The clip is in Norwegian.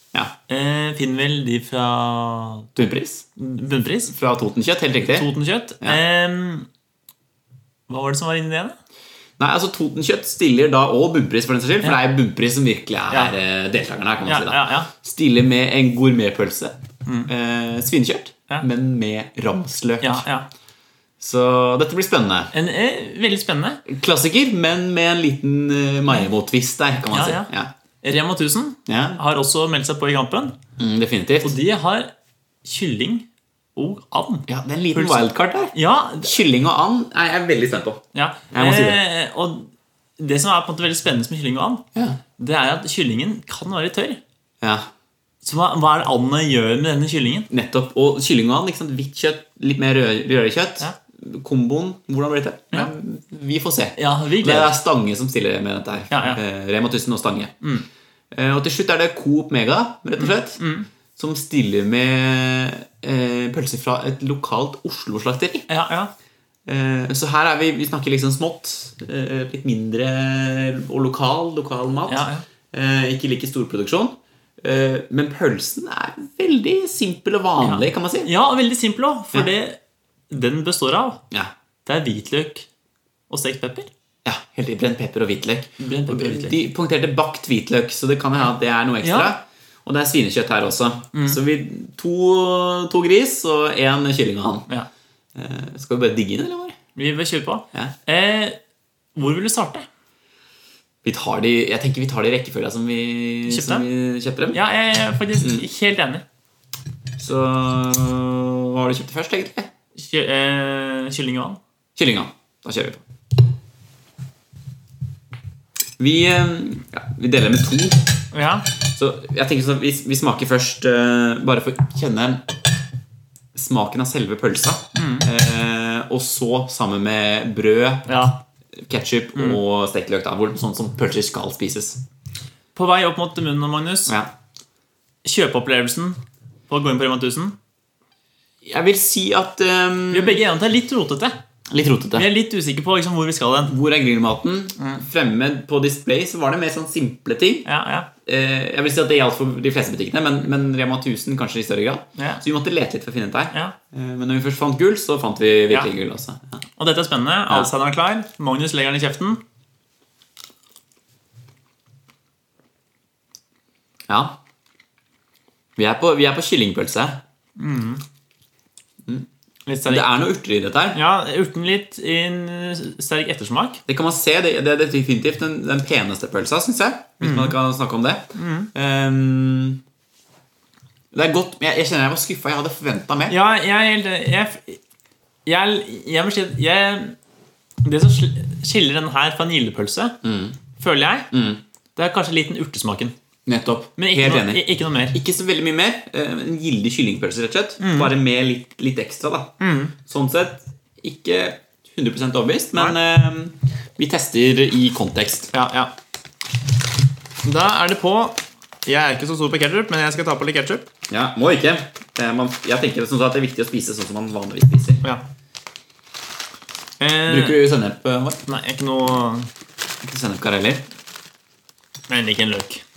Ja. eh, finner vel de fra Tunpris Bunnpris. fra Totenkjøtt, helt riktig. Totenkjøtt. Ja. Eh, hva var det som var inni det? da? Nei, altså Totenkjøtt stiller da og Bunnpris, for den saks skyld. For det er Bunnpris som virkelig er Ja. eh, deltakerne her. kan man Ja, si da ja, ja. Stiller med en gourmetpølse. Eh, Svinekjørt, Ja. men med ramsløk. ja, ja. Så dette blir spennende. En, eh, veldig spennende. Klassiker, men med en liten eh, Maiemo-twist der, kan man Ja, si. ja. Ja. Rema 1000 Ja. har også meldt seg på i kampen. Mm, definitivt. Og de har kylling og and. Ja, det er en liten Pølse. wildcard der. Ja, Kylling og and er jeg veldig spent på. ja. Jeg må si det. Eh, og det som er på en måte veldig spennende med kylling og and, Ja. det er at kyllingen kan være tørr. ja, Så hva, hva er det andet gjør med denne kyllingen? Nettopp. Og kylling og and. ikke sant? Hvitt kjøtt, litt mer rød, rødere kjøtt. Ja. Komboen, hvordan blir det? Ja. Vi får se. Ja, vi Det gleder er oss. Stange som stiller med dette her. Ja, Mm. ja. Eh, Rema 1000 og Stange. Eh, og til slutt er det Coop Mega, rett og slett, Mm. som stiller med eh, pølser fra et lokalt Oslo-slakteri. Ja, ja. Eh, så her er vi, vi snakker liksom smått. Eh, litt mindre og lokal, lokal mat. Ja, ja. Eh, ikke like storproduksjon. Eh, men pølsen er veldig simpel og vanlig, kan man si. ja, og veldig simpel òg, for det den består av, Ja. det er hvitløk og stekt pepper. Ja, helt riktig. Brent pepper og hvitløk. Brent pepper og hvitløk. De punkterte bakt hvitløk, så det kan jo hende at det er noe ekstra. Og det er svinekjøtt her også. Så vi, to, to gris og én kylling og hann. Ja. Eh, Skal vi bare digge inn, eller? hva? Vi vil kjøre på. Ja. Eh, hvor vil du starte? Vi tar de, jeg tenker vi tar de i rekkefølga som vi Kjøpte? som vi kjøpte dem. Ja, jeg er faktisk Mm. helt enig. Så hva har du kjøpt først, egentlig? Ky eh, kylling og and. Kylling og hann. Da kjører vi på. Vi, eh, ja, vi deler med to. Ja. Så jeg tenker sånn, vi, vi smaker først eh, Bare for å kjenne smaken av selve pølsa. Mm. Eh, og så sammen med brød, ja. ketsjup Mm. og stekt løk. da, hvor- Sånn som pølser skal spises. På vei opp mot munnen nå, Magnus. Ja. Kjøpeopplevelsen på å gå inn på Rema 1000. Jeg vil si at eh, Vi er begge enige om at det er litt rotete. Litt rotete. Vi er Mm. litt usikre på liksom, hvor vi skal hen. Hvor er grillmaten? Fremme på display så var det mer sånn simple ting. Ja, ja. Eh, jeg vil si at Det gjaldt for de fleste butikkene, men, men Rema 1000 kanskje i større grad. Ja. Så vi måtte lete litt for å finne dette her. Ja. Eh, men når vi først fant gull, så fant vi virkelig gull også. Ja. Og dette er spennende. Alzheimer er klar. Magnus legger den i kjeften. Ja. Vi er på, vi er på kyllingpølse. Litt Det sterk. er noe urter i dette her. Ja, Urten litt i en sterk ettersmak. Det kan man se, det, det er definitivt den, den peneste pølsa, syns jeg. Hvis Mm. man kan snakke om det. Ehm, det er godt, men jeg, jeg kjenner jeg var skuffa. Jeg hadde forventa mer. Ja, jeg er helt jeg, jeg, jeg må si at jeg, Det som sl- skiller den her fra en gildepølse, Mm. føler jeg, det er kanskje litt den urtesmaken. Nettopp. Men ikke, Helt noe, enig. i- ikke noe mer. Ikke så veldig mye mer. eh, En gildig kyllingpølse, rett og slett. Bare med litt, litt ekstra, da. Sånn sett ikke 100 overbevist, men ehm, vi tester i kontekst. Ja, ja. Da er det på Jeg er ikke så stor på ketsjup, men jeg skal ta på litt ketsjup. Ja, Må ikke. Eh, man- Jeg tenker som sagt at det er viktig å spise sånn som man vanligvis spiser. Ja. Eh, Bruker du sennep? Håvard? Nei, ikke noe Ikke sennepkar heller. Jeg liker en løk.